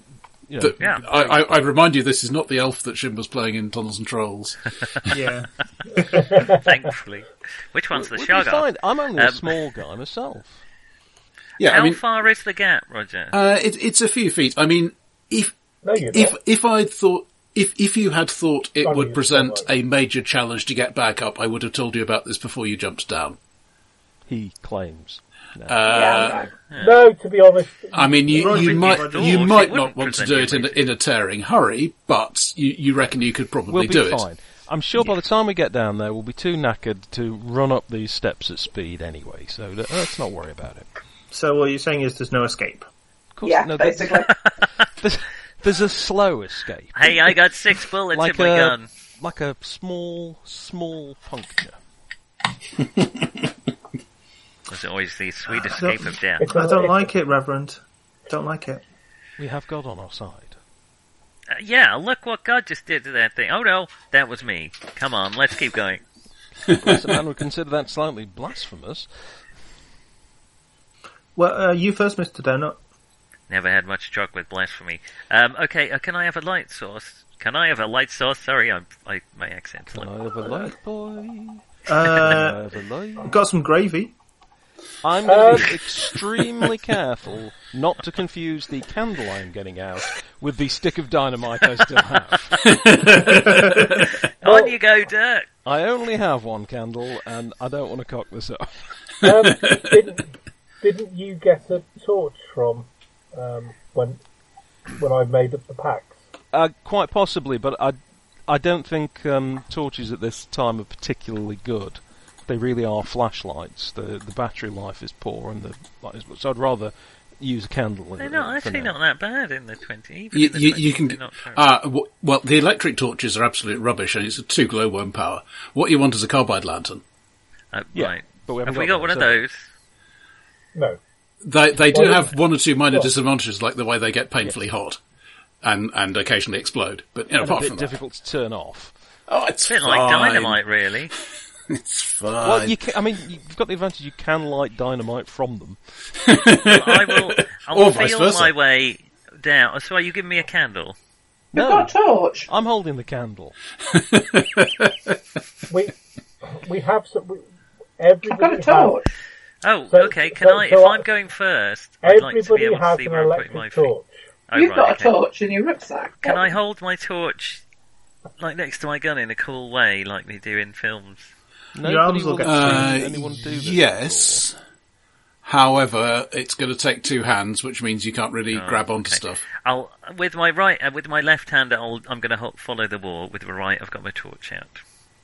You know, The- Yeah. I, I, I remind you, this is not the elf that Shim was playing in Tunnels and Trolls. Yeah. Thankfully, which one's the we'll be sugar? fine. I'm only Um, a small guy myself. Yeah, How I mean, far is the gap, Roger? uh, it, it's a few feet. I mean, if no, you're if not. if I'd thought. If, if you had thought it Funny, would it's present not a major challenge to get back up, I would have told you about this before you jumped down. Uh, He claims. Uh, yeah, right. No, to be honest, I mean, you, Roger, you you might Roger. you It might wouldn't not want to present do you it in a, major- in a tearing hurry, but you, you reckon you could probably We'll be do it. fine. I'm sure by the time we get down there, we'll be too knackered to run up these steps at speed anyway. So let- let's not worry about it. So what you're saying is there's no escape. Of course, yeah, no, there- basically. there's, there's a slow escape, Hey, I got six bullets like in my a gun. like a small small puncture. There's always the sweet don't- escape of death. it's I a- don't like it, Reverend. Don't like it. We have God on our side. Uh, yeah, look what God just did to that thing. Oh no, that was me. Come on, let's keep going. As a man would consider that slightly blasphemous. Well, uh, you first, Mr. Donut. Never had much truck with blasphemy. Um, okay, uh, can I have a light source? Can I have a light source? Sorry, I'm, I, my accent's Can like... I have a light, boy? Uh, Have a light. got some gravy. I'm going to be extremely careful not to confuse the candle I'm getting out with the stick of dynamite I still have. Oh. On you go, Dirk! I only have one candle, and I don't want to cock this up. um, didn't, didn't you get a torch from um, when when I made up the packs? Uh, quite possibly, but I, I don't think um, torches at this time are particularly good. They really are flashlights. The the battery life is poor, and the light is, so I'd rather use a candle. in- They're not, for actually now. not that bad in the 20. Even You, in the you, 20, you can. they're not terrible. Uh, w- well, the electric torches are absolute rubbish, and it's a two glowworm power. What you want is a carbide lantern. Uh, yeah, right. but we haven't Have we got got one one, of so- those? No, They they do Well, have one or two minor well- disadvantages, like the way they get painfully hot, and and occasionally explode. But you know, And a apart bit from that, difficult to turn off. oh, it's A bit like fine. dynamite, really. It's fine. Well, you can, I mean, you've got the advantage you can light dynamite from them. Well, I will, I Or will vice feel versa. my way down. Oh, So are you giving me a candle? We've No, got a torch. I'm holding the candle. we we have some. We, everybody I've got a has- torch. Oh, So- okay. Can so- I? so if I- I'm going first, I'd like to be everybody able to has see an where I'm putting my electric feet. torch. Oh, You've right, got okay. a torch in your rucksack. Can I hold my torch like next to my gun in a cool way, like they do in films? Nobody arms will will get have seen Uh, anyone do this. yes. However, it's going to take two hands, which means you can't really grab onto okay. stuff. I'll with my right uh, with my left hand. I'll, I'm going to follow the wall. With my right, I've got my torch out,